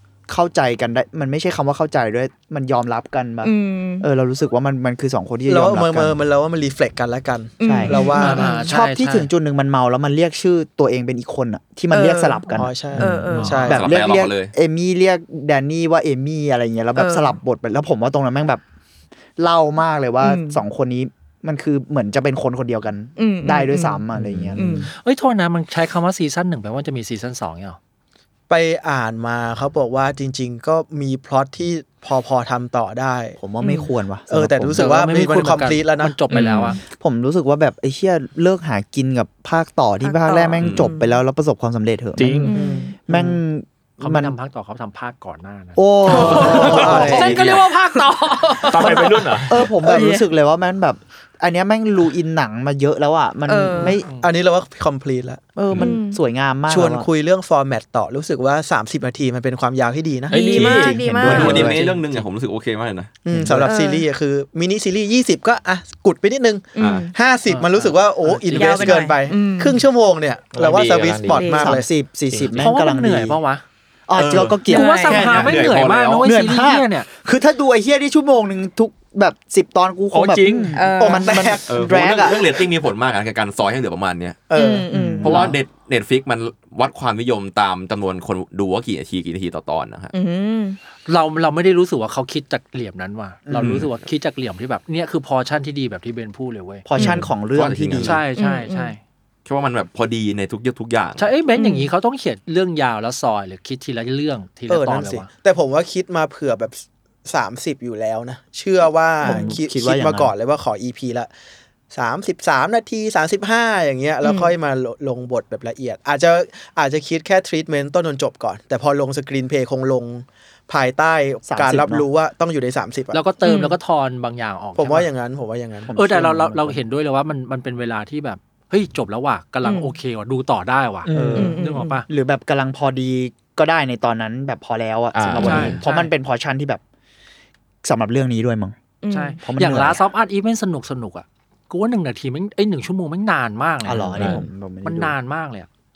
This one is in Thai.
เข้าใจกันได้ มันไม่ใช่คำว่าเข้าใจด้วย มันยอมรับกันแบบ อืม เออเรารู้สึกว่ามันมันคือสองคนที่จะย เรา อม ว่า รับ มัน กั มัน น มันเราว่ามันรีเฟล็กกันแล้วกัน ใช่ เราว่า อ่า นะ อ่า ชอบ ใ ที่ถึงจุดหนึ่งมันเมาแล้วมันเรียกชื่อตัวเองเป็นอีกคนอ่ะที่มัน เออ เรียกสลับกัน อ๋อ อะ ใช่ เออเออ ใช่ แบบ สลับ เรียก ไป เรียก สลับมาเลย เอมี่เรียกแดนนี่ว่าเอมี่อะไรเงี้ยแล้วแบบ เออ สลับบทไปแล้วผมว่าตรงนั้นแม่งแบบเล่ามากเลยว่า อืม สองคนนี้มันคือเหมือนจะเป็นคนคนเดียวกัน อืม ได้ด้วยซ้ำอะไรเงี้ย อืม เอ้ยโทษนะมันใช้คำว่าซีซั่นหนึ่งแปลว่าจะมีซีซั่นสองเนี่ยเหรอ ไปอ่านมาเขาบอกว่าจริง ๆ ก็มีพล็อตที่พอพอๆทำต่อได้ ผมว่าไม่ควรว่ะ เออ สำหรับ แต่รู้ ผม สึกว่า ไม่ มีมัน เหกั complete แล้วนะ มันจบไปแล้วอะ ผมรู้สึกว่าแบบไอ้เชี่ยเลิกหากินกับภาคต่อที่ภา ภาคคต่อ แรกแม่งจบไปแล้วแล้วประสบความสำเร็จเถอะ จริง แม่ง เขา มั ไม่ น ทำภาคต่อเขาทำภาคก่อนหน้านะ โอ้ ฉันก็เรียกว่าภาคต่อ ตอนไปเป็นรุ่นเหรอ เออผมแบบรู้สึกเลยว่าแม่งแบบ อันเนี้ยแม่งรูอินหนังมาเยอะแล้วอ่ะมัน เออ ไม่ อันนี้เราว่า complete แล้ว เออมันสวยงามมาก ชวน แล้อะ คุยเรื่องฟอร์แมตต่อรู้สึกว่า 30 นาทีมันเป็นความยาวที่ดีนะ เอ้ย ดีมากดีมาก ดูอนิเมะเรื่องหนึ่งอะผมรู้สึกโอเคมากเลยนะ อืมสำหรับ เออ ซีรีส์อะคือมินิซีรีส์20 ก็อ่ะกุดไปนิดนึง อืม 50 มันรู้สึกว่าโอ้อินเวส ยาวไปหน่อย เกินไป อืม ครึ่งชั่วโมงเนี่ย เราว่า ดี สวิสปกำลังดีอตมาก สาม เลย สิบสี่สิบแม่ เพราะว่ากงำลั มังนเห ดี นื่อยปะวะ อ๋อเจอก็เกี่ยว กูว่าสัมภาระไม่เหนื่อยมากนะเว้ย เหนื่อย ซีรี มากส์เหี้ยเนี่ย คือถ้าดูไอ้เฮี้ยที่ชั่วโมงหนึ่งทุก แบบสิบ10 ตอนกูค โอ้ งแบบ จริง เออ โอ้มันมัน เออ แดรก เรื่อง อะ เรื่องเรตติ้งมีผลมากอะกับการซอยให้เหลือประมาณเนี้ย เออ อืม เพราะว่าเน็ตเน็ตฟิกมันวัดความนิยมตามจำนวนคนดูว่ากี่นาทีกี่นาทีต่อตอนนะฮะ อืม เราเราไม่ได้รู้สึกว่าเขาคิดจากเหลี่ยมนั้นว่ะเรารู้สึกว่าคิดจากเหลี่ยมที่แบบเนี่ยคือพอชั่นที่ดีแบบที่เบนพูดเลยเว้ย พอชั่นของเรื่องที่ดี ม ใช่ใช่ใช่ แค่ว่ามันแบบพอดีในทุกยุคทุกอย่าง ใช่เอ้ยเบนอย่างนี้เขาต้องเขียนเรื่องยาวแล้วซอยหรือคิดทีละเรื่องที เออละตอ นั่ น น เล สิ ยว่ะ แต่ผมว่าคิดมาเผื่อแบบสามสิบ30 อยู่แล้วนะ เชื่อว่า ผม คิด คิด คิ ว่า ด อย่างนั้ มาน ก่อนเลยว่าขออีพีละสามสิบสามนาทีสามสิบห้าอย่างเงี้ยแล้ว อืม ค่อยมาลลงบทแบบละเอียด อาจจะอาจจะคิดแค่ทรีทเมนต์ต้นจนจบก่อน แต่พอลงสกรีนเพลย์คงลงภายใต้ 30 การรับ เนอะ รู้ว่าต้องอยู่ใน 30อะ แล้วก็เติม อืม แล้วก็ทอนบางอย่างออก ผม ใช่ปะ ว่าอย่างนั้นผมว่าอย่างนั้น เออแต่เราเราเราเห็นด้วยเลยว่ามันมันเป็นเวลาที่แบบเฮ้ยจบแล้วว่ะกำลัง อืม โอเคว่ะดูต่อได้ว่ะ เออ นึกออกปะ หรือแบบกำลังพอดีก็ได้ในตอนนั้นแบบพอแล้วอะ อ่า สำหรับวันนี้ ใช่ เพราะมันเป็นพอชั่นที่แบบสำหรับเรื่องนี้ด้วยมั้ง อืม ใช่ เพราะมัน อย่าง เหนื่อย ลาซอฟอาร์ตอีเวนสนุกสนุกอ่ะ กูว่าหนึ่งนาทีแมันไอยหนึ่งชั่วโมงแมันนานมากเลย อ๋อเหรออันนี้ เออ ผมผมไได้ มัน ดู นานมากเลยอะ